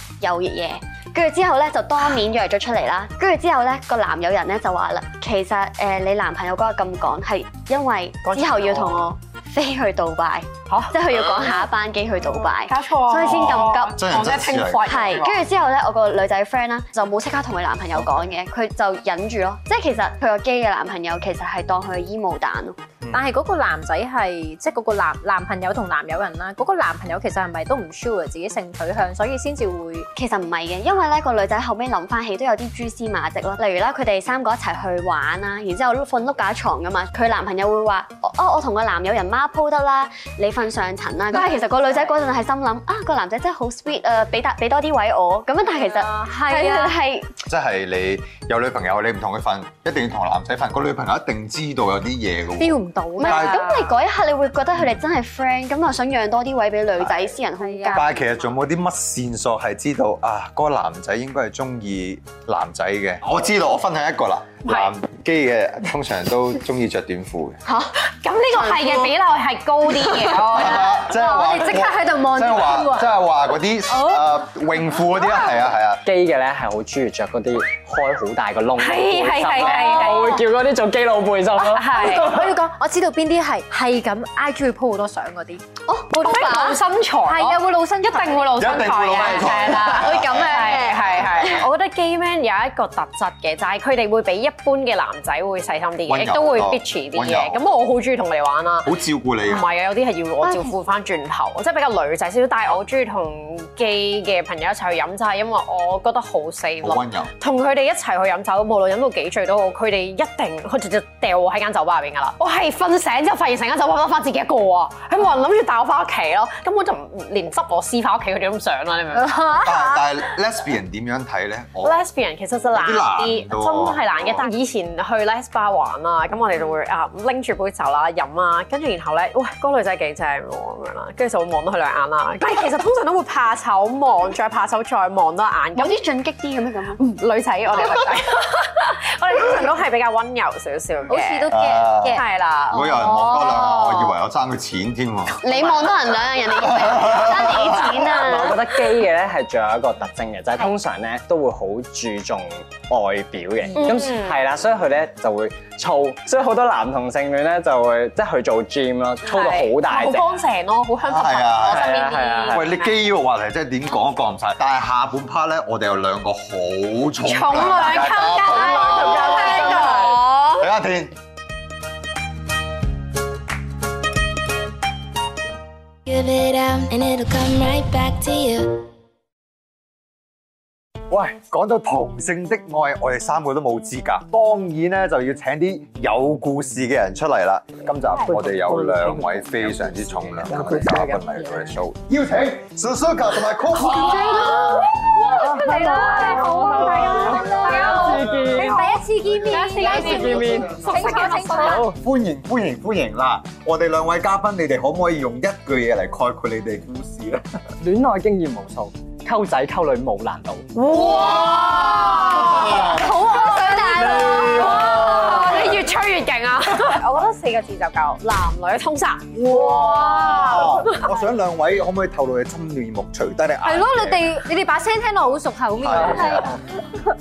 有嘢。跟住之後咧就當面約咗出嚟啦。跟住之後咧個男友人咧就話啦，其實誒、你男朋友嗰日咁趕係因為之後要同我飛去杜拜，嚇即係佢要趕下一班機去杜拜，搞錯啊！所以先咁急。真人真事嚟嘅。係，跟住之後咧，我個女仔 friend 啦就冇即刻同佢男朋友講嘅，佢就忍住咯。即係其實佢個基嘅男朋友其實係當佢係煙霧彈咯。但係嗰個男仔係即係嗰個男男朋友同男友人啦，嗰、個男朋友其實係咪都唔 sure 自己性取向，所以先至會其實唔係嘅，因為咧個女仔後尾諗翻起都有啲蛛絲馬跡咯。例如啦，佢哋三個一齊去玩啦，然之後瞓碌架床噶嘛，佢男朋友會話：哦哦，我同個男友人孖鋪得啦，你瞓上層啦。 但係其實個女仔嗰陣係心諗：啊，個男仔真係好 sweet 啊，俾得俾多啲位我。咁樣啊但係其實係啊係即係你有女朋友，你唔同佢瞓，一定要同男仔瞓。個女朋友一定知道有啲嘢嘅喎。 feel 唔到唔嘅係但係咁？你嗰一刻你會覺得佢哋真係 friend，咁我想讓多啲位俾女仔私人空間。但係其實仲冇啲乜線索係知道啊，嗰個男仔應該係中意男仔嘅。我知道，我分享一個啦，男基嘅通常都中意着短褲嘅。咁呢個係嘅比例係高啲嘅，我覺係 得。啊，即係話哇我哋即刻喺度望即係啲褲話啊即係話嗰啲誒泳褲嗰啲啦，係啊係啊。基嘅咧係好中意着嗰啲開好大個窿嘅背係心係係係啊，係我會叫嗰啲做基佬背心咯。係。我要講，我知道邊啲係係咁 IG 會 po 好多相嗰啲，哦，冇即係露身材，係啊，，會露身一定會露身材一定會露嘅，身材係啦，會咁嘅嘅，係係。我覺得 gay man 有一個特質嘅，就係佢哋會比一般嘅男仔會細心啲嘅，亦溫柔都會多 bitchy 啲溫柔嗯嘅。咁我好中意同你哋玩啦。好照顧你嘅，唔係啊，有啲係要我照顧翻轉頭，嗯我即係比較女仔少少，但係我中意同 gay 嘅朋友一齊去飲，就係因為我覺得好 safe 好咯温。柔。同佢哋一齊去飲酒，無論飲到幾醉都好，佢哋一定佢就掉我喺間酒吧入邊噶啦。我係瞓醒之後發現成間酒吧得翻自己一個啊，佢冇人諗住帶我翻屋企咯，根本就唔連執我屍翻屋企佢哋都唔想啦，你明唔明但但係 lesbian 點樣睇咧？我？Lesbian 其實就難有啲難啲，度真喎係難嘅。但以前去 Les Bar 玩啊，咁我哋就會啊拎住杯酒啦飲啊，跟住然後咧，喂，嗰個女仔幾正喎咁樣啦，跟住就會望到佢兩眼啦。但係其實通常都會怕醜望，再怕醜再望多一眼。有啲進擊啲咁樣咁。女仔，我哋女 仔，我哋通常都係比較温柔少少嘅，好似都啊嘅嘅。係啦如。果有人望多兩下，我以為我爭佢錢添喎。你望多人兩眼，人 哋以為爭你錢唔係我覺啊！得基嘅咧係仲有一個特徵嘅，就係通常咧都會好注重外表嘅，咁係啦，所以佢咧就會操，所以好多男同性戀咧就會即係去做 gym 咯，操到好大好隻。啊乾淨咯， 好香噴係噴啊咯，身邊係啊係啊啲喂，你基於個話題真係點講都講唔晒，但係下半 part 咧，我哋有兩個好重重量嘅嘉溝賓家香港。睇下先。 Give it out and it'll come right back to you. 喂，講到同性的愛，我哋三個都冇資格，當然咧就要請啲有故事嘅人出嚟啦。今集我哋有兩位非常之重量級嘅嘉賓嚟到我哋 show，邀請 Suzuka 同埋 Kofa。嚟啦，你好啊，大家，大家好，第一次見面，第一次見面清楚清楚。好，歡迎歡迎歡迎啦！啊我哋兩位嘉賓，你哋可唔可以用一句嘢嚟概括你哋故事咧？戀愛經驗無數，溝仔溝女冇難度。哇！你越吹越勁啊！我覺得四個字就夠，男女通殺。哇！ 我想兩位可唔可以透露你真面目，除低你眼鏡係咯，你哋你哋把聲聽落好熟口面喎。係